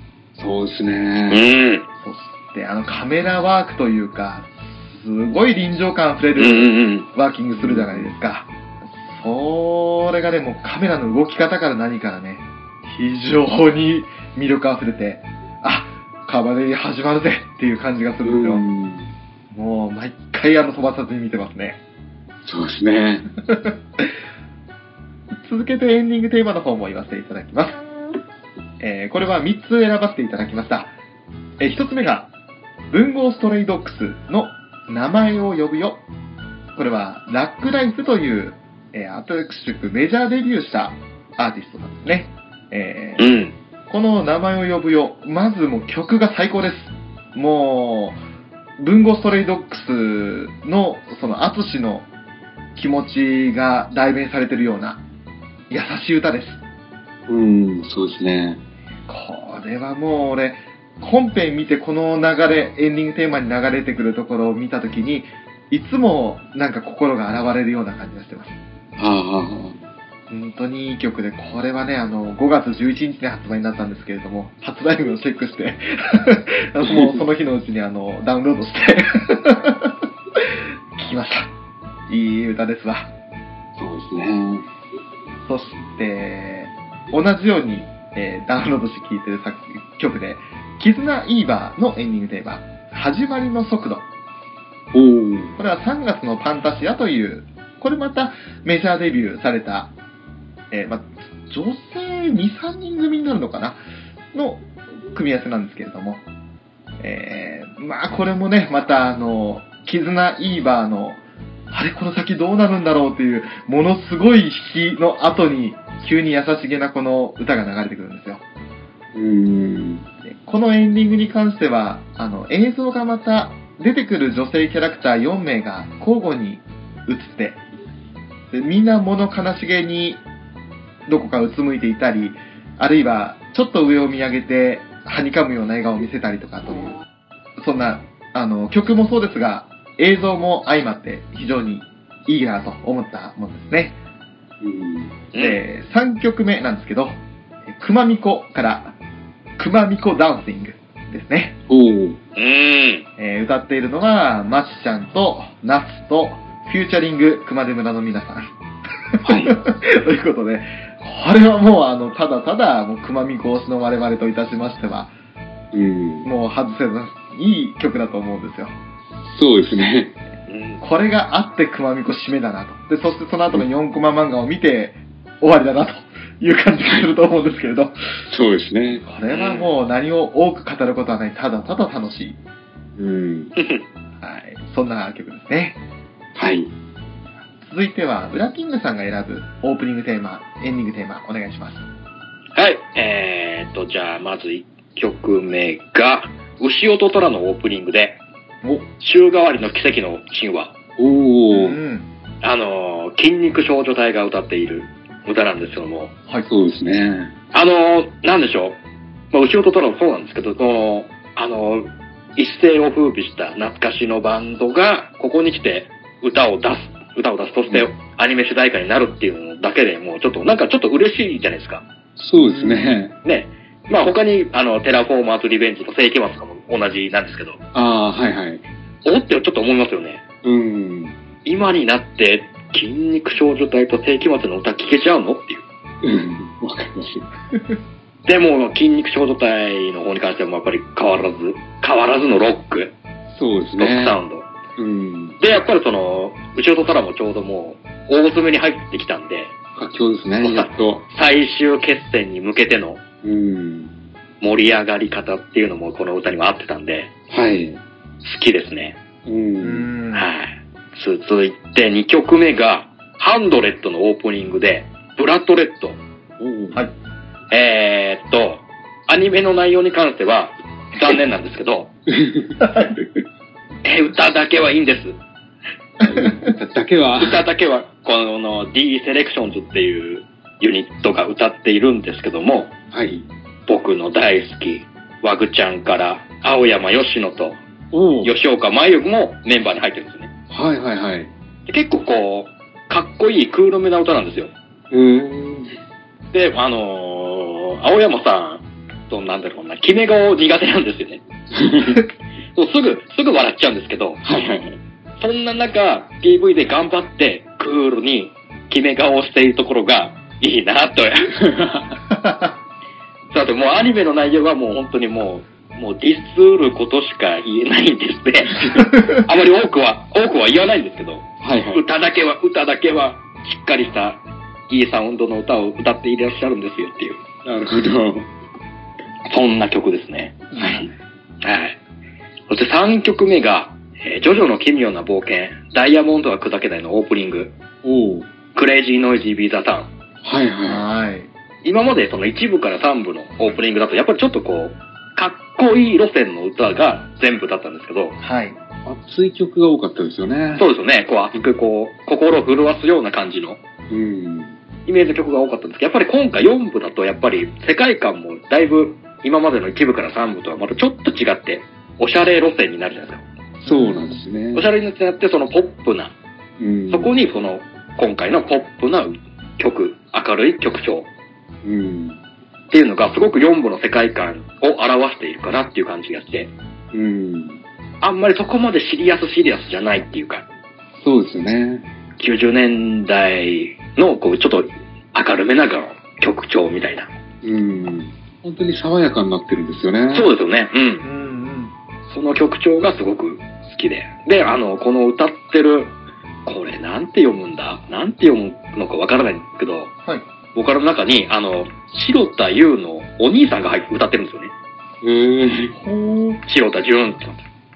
そうですうね。ん。そして、あのカメラワークというか、すごい臨場感あふれうん。うるん。ワーキングするじゃないですか。それがね、もうカメラの動き方から何からね、非常に魅力あふれて、あ、カバネリ始まるぜっていう感じがするんですよ。うん。もう毎回あの飛ばさずに見てますね。そうですね。続けてエンディングテーマの方も言わせていただきます。えーこれは3つ選ばせていただきました。え1つ目が、文豪ストレイドッグスの名前を呼ぶよ。これは、ラックライフという、えー、新しくメジャーデビューしたアーティストなんですね。えーうん。この名前を呼ぶよ。まずもう曲が最高です。もう、文豪ストレイドッグスの、その、アツシの気持ちが代弁されてるような、優しい歌です。うん、そうですね。これはもう俺、本編見てこの流れ、エンディングテーマに流れてくるところを見たときに、いつもなんか心が洗われるような感じがしてます。はあ、は本当にいい曲で、これはね、あの、5月11日に発売になったんですけれども、発売日をチェックして、 もうその日のうちにあの、ダウンロードして、聴きました。いい歌ですわ。あ、そうですね。そして、同じように、えーダウンロードして聴いてる作曲で、絆イーバーのエンディングテーマ、始まりの速度。おお、これは3月のパンタシアという、これまたメジャーデビューされた、えーま、女性2、3人組になるのかなの組み合わせなんですけれども、えーまあこれもね、またあの、絆イーバーの、あれこの先どうなるんだろうっていう、ものすごい引きの後に、急に優しげなこの歌が流れてくるんですよ。うん、でこのエンディングに関しては、あの、映像がまた出てくる女性キャラクター4名が交互に映って、でみんな物悲しげにどこかうつむいていたり、あるいはちょっと上を見上げてはにかむような笑顔を見せたりとかという、そんな、あの、曲もそうですが、映像も相まって非常にいいなと思ったもんですね。うん、うん。えー3曲目なんですけど、えーくまみこから、くまみこダンシングですね。おお、うん。えー歌っているのは、まちちゃんと、なつと、フューチャリング、熊手村の皆さん。はい。 ということで、これはもう、あの、ただただ、もう、くまみこ推しの我々といたしましては、うん、もう外せない、いい曲だと思うんですよ。そうですね。うん。これがあって、くまみこ締めだなと。で、そしてその後の4コマ漫画を見て、終わりだなという感じがすると思うんですけれど。そうですね。これはもう何を多く語ることはない、ただただ楽しい。うん、はい。そんな曲ですね。はい。続いては、ウラキングさんが選ぶオープニングテーマ、エンディングテーマ、お願いします。はい。えーっと、じゃあ、まず1曲目が、牛音虎のオープニングで、お、週替わりの奇跡の神話。うおお、ん。あのー、筋肉少女隊が歌っている歌なんですけども、はい。そうですね。あのー、なんでしょう。まあ、後ろとトラもそうなんですけど、この、あのー、一世を風靡した懐かしのバンドが、ここに来て歌を出す、歌を出すとして、アニメ主題歌になるっていうのだけでもうちょっと、なんかちょっと嬉しいじゃないですか。そうですね。ね。まあ他に、あの、テラフォーマーとリベンジと世紀末とかも同じなんですけど、ああー、はいはい。おってちょっと思いますよね。うん。今になって、筋肉少女隊と世紀末の歌聴けちゃうのっていう。うんわかります。でも、筋肉少女隊の方に関してはもうやっぱり変わらず、変わらずのロック、そうですロックねサ。ウンド。うん。で、やっぱりその、後ろからもちょうどもう、大詰めに入ってきたんで、佳境ですね、やっと。最終決戦に向けてのうん。盛り上がり方っていうのもこの歌には合ってたんで、はい。好きですね。う。うんん。はい。続いて2曲目が、ハンドレッドのオープニングで、ブラッドレッド。おーはいえーっと、アニメの内容に関しては、残念なんですけど、え歌だけはいいんです。だけは。歌だけは、この D セレクションズっていうユニットが歌っているんですけども、はい。僕の大好き、ワグちゃんから、青山吉野と、おお。吉岡真由もメンバーに入ってるんですね。はいはいはい。で結構こう、かっこいいクールめな歌なんですよ。うん。で、あのー青山さんと、なんだろうな、決め顔苦手なんですよね。もうすぐ、すぐ笑っちゃうんですけど、はいはい。そんな中、PV で頑張って、クールに決め顔をしているところが、いい なと。だってもうアニメの内容はもう本当にもう、もうディスることしか言えないんですね。 あまり多くは、多くは言わないんですけど、はいはい。歌だけは、歌だけは、しっかりした、いいサウンドの歌を歌っていらっしゃるんですよっていう、なるほど。そんな曲ですね。はい。はい。そして3曲目が、えージョジョの奇妙な冒険、ダイヤモンドは砕けないのオープニング、おうクレイジーノイジービーザターン。はいははい。今までその1部から3部のオープニングだと、やっぱりちょっとこう、かっこいい路線の歌が全部だったんですけど、はい。い。熱い曲が多かったですよね。そうですよね、こう熱くこう、心を震わすような感じのうん。イメージの曲が多かったんですけど、やっぱり今回4部だと、やっぱり世界観もだいぶ今までの1部から3部とはまたちょっと違って、おしゃれ路線になるじゃないですか。そうなんですね。おしゃれになって、そのポップな、うん、そこにその今回のポップな曲、明るい曲調うん。っていうのがすごく4部の世界観を表しているかなっていう感じがして、うん。あんまりそこまでシリアスシリアスじゃないっていうか、そうですよね。 90年代のこうちょっと明るめな曲調みたいな。うん。本当に爽やかになってるんですよね。そうですよね。うんう。んその曲調がすごく好きで。で、あの、この歌ってる、これなんて読むんだなんて読むのかわからないんですけど、はいボカロの中に、あの、白田優のお兄さんが入って歌ってるんですよね。へえうん。ほう。白田純って。